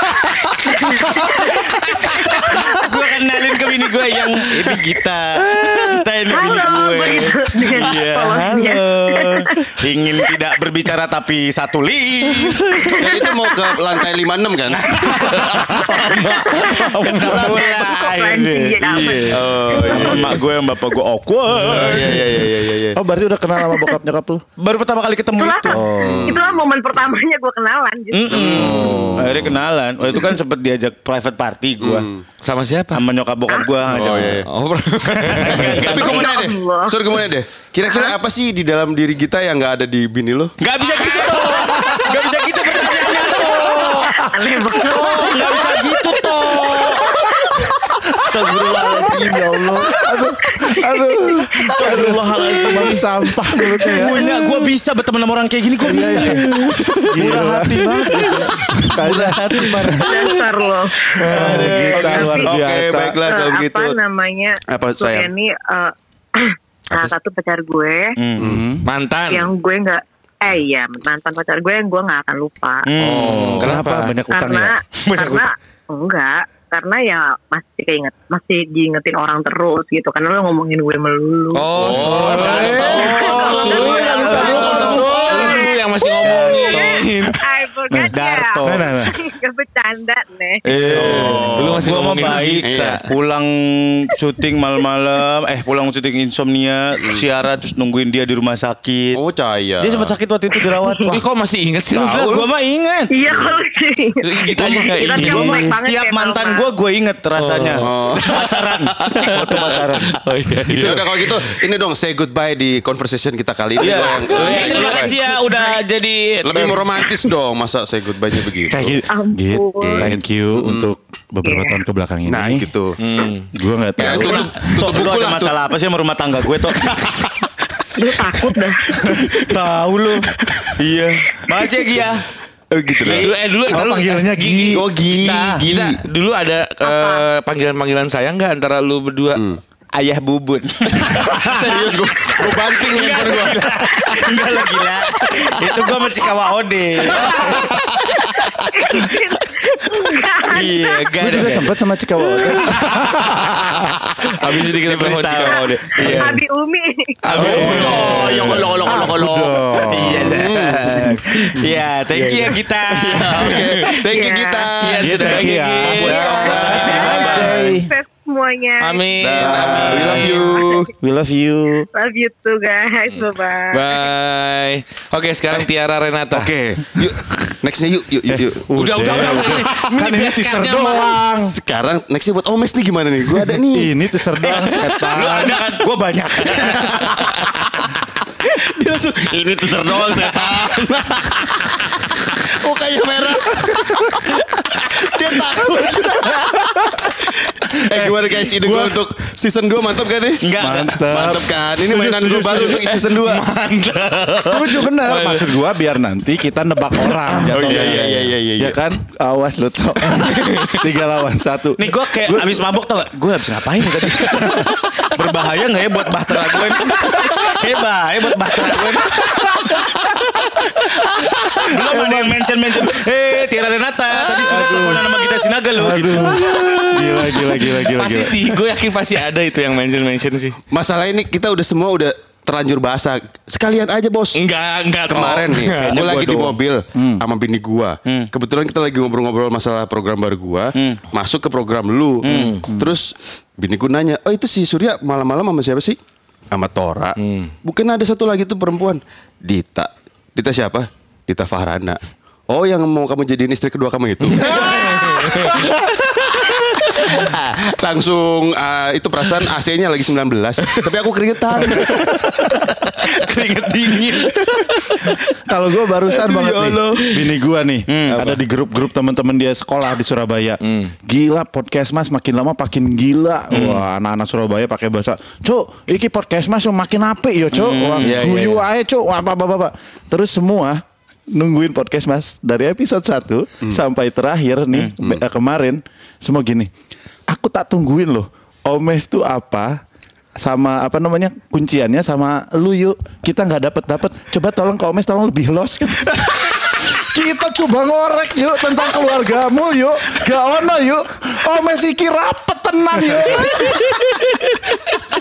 gue kenalin ke bini gue yang ini Gita. Gita ini bini Halo, gitu. gue. begitu. Iya, Polosnya. halo. Ingin tidak berbicara tapi satu lift. Jadi itu mau ke lantai 56 kan? Ketemu ya, akhirnya. Iya. Oh, iya. Mak gue sama bapak gue awkward. Iya, iya, iya, iya, iya. Oh berarti udah kenal sama bokap nyokap lu Baru pertama kali ketemu Itulah, itu. itulah momen pertamanya gue kenalan. gitu. Justru. gitu. Mm. Akhirnya kenalan. Waktu itu kan sempet diajak private party gue. Sama siapa? Sama nyokap bokap gue Mm. ngajak. Oh, iya, iya. Oh, Tapi gue mau nanya gitu. deh, Allah. Sur gue mau nanya deh. Kira-kira apa sih di dalam diri kita yang nggak ada di bini lo? Gak bisa gitu toh. Gak bisa gitu pertanyaannya toh. Aneh banget. Toh, Gak bisa gitu toh. Astagfirullahaladzim ya Allah Aduh Aduh Astagfirullahaladzim. Emang sampah mulutnya ya Punya gue bisa berteman sama orang kayak gini gue bisa. Murah hati banget Murah hati parah Dasar lo. Aduh, Gita luar Iya. Oke, biasa baiklah Eh, gitu. kalau gitu. begitu. Apa namanya? Nah, Apa, Gue sayang? Ini eh, salah satu pacar gue mantan. yang gue nggak eh iya mantan pacar gue yang gue nggak akan lupa. Hmm. Oh, Kenapa banyak utang ya karena karena enggak karena ya masih keinget masih diingetin orang terus gitu karena lo ngomongin gue melulu Oh, eh, Oh, Surya, yang Surya, sama eh, Surya. Surya eh, yang masih Iya, ngomongin. I forgot Darto. ya Nah, nah, nah. Gak bercanda nih Eh. Lu masih Iya. Gua mah ngomongin baik. Iya. Pulang syuting malam-malam, eh pulang syuting insomnia, siaran terus nungguin dia di rumah sakit. Oh, cahaya. Dia sempat sakit waktu itu dirawat. Ih, Iya. kok masih inget sih? lu? Tahu, gua mah ingat. Iya kalau sih Kita aja nggak Kita ingat. tiap baik banget ya, Setiap kayak mantan mama. gue, gue inget rasanya. Oh. Pacaran. Waktu pacaran. Oh iya. Ya udah kalau gitu, ini dong say goodbye di conversation kita kali ini. Iya. Gua yang- gua yang say Terima goodbye. kasih ya udah jadi. Lebih mau romantis dong masa say goodbye-nya begitu. Kayak gitu. Ampun. Git, thank you untuk beberapa tahun ke belakang ini. Nah, gitu. Gua nggak Ya, tahu. tutup tutup Lu buku Hmm. ada lah tuh. masalah apa sih sama rumah tangga gue tuh? Gue takut dah Tahu lu. Iya. Makasih ya Gia. gitu lah. Dulu, eh dulu, Oh, ntar lu- panggilannya Gi. Oh, Gi. Gita, dulu ada eh, panggilan-panggilan sayang nggak antara lu berdua? Ayah bubun. Serius gue gue banting handphone gue. Enggak lo gila. Itu gue mencikawa Ode. Iya, gak Gue ada. juga sempat sama Cika Wawa. Habis sedikit Diberi telepon style. Cika Waude. Iya. Abi Umi iya, Oh, yang lo lo lo lo. Iya. dah. Iya, thank you ya kita. Oke, thank you Iya. kita. Iya, Iya, sudah. thank you, Gi. Bye. Sukses semuanya Amin. Dah, We love you. We love you. Love you too guys Bye-bye Bye. Oke, sekarang Tiara Renata. Oke, yuk nextnya yuk yuk yuk. Eh, yuk. Udah, udah, udah. Ini Kan ini biasanya teaser sama- doang. Sekarang nextnya buat Omes nih gimana nih? Gue ada Iya. nih. Ini teaser doang. Lu ada kan? Gue banyak. Dia langsung ini tuh serdol setan. Oh kayak merah. Dia takut. eh gimana guys ide gue untuk season 2 mantap kan nih? Enggak. Mantap. Mantap kan? Ini Setuju, mainan setuju, gue baru setuju. untuk season 2. Mantap. Setuju benar. Maksud gua biar nanti kita nebak orang. Oh, jatuhnya. iya, iya, iya, iya, iya. Ya kan? Awas lu Tok. Tiga lawan satu. Nih gue kayak abis mabok tau gak? Gue abis ngapain ya tadi? Berbahaya gak ya buat bahtera gue? Kayak bahaya ya buat bahtera gue. Belum ada yang mention-mention. Eh, Tiara Renata, tadi sudah teleponan sama kita Sinaga loh. Gitu. Gila, gila, gila, gila. Pasti gila. sih, gue yakin pasti ada itu yang mention-mention sih. Masalah ini kita udah semua udah terlanjur bahasa. Sekalian aja bos. Enggak, enggak Kemarin nih, Kayaknya gue lagi di gua doang. Hmm. mobil sama bini gua. Kebetulan kita lagi ngobrol-ngobrol masalah program baru gua. Hmm. Masuk ke program lu. Terus bini gua nanya, oh itu si Surya malam-malam sama siapa sih? Sama Tora. Hmm. Bukan ada satu lagi tuh perempuan. Dita. Dita siapa? Dita Fahrana. Oh yang mau kamu jadiin istri kedua kamu itu? Langsung ah, itu perasaan AC-nya lagi 19 Tapi aku keringetan Keringet dingin. Kalau gue barusan Aduh, banget ya nih, Allah. bini gue nih Hmm. ada di grup-grup teman-teman dia sekolah di Surabaya. Gila podcast mas makin lama makin gila. Hmm. Wah anak-anak Surabaya pakai bahasa, cok, iki podcast mas yang makin apik ya cok. Wah Iya, iya, guyu iya. aja cok, wah apa apa Terus semua nungguin podcast mas dari episode 1 Hmm. sampai terakhir nih be- eh, kemarin semua gini. Aku tak tungguin loh. Omes tuh apa? sama apa namanya kunciannya sama lu yuk kita nggak dapet dapet coba tolong ke Omes tolong lebih los kita coba ngorek yuk tentang keluargamu yuk gak ono yuk Omes iki rapet tenang yuk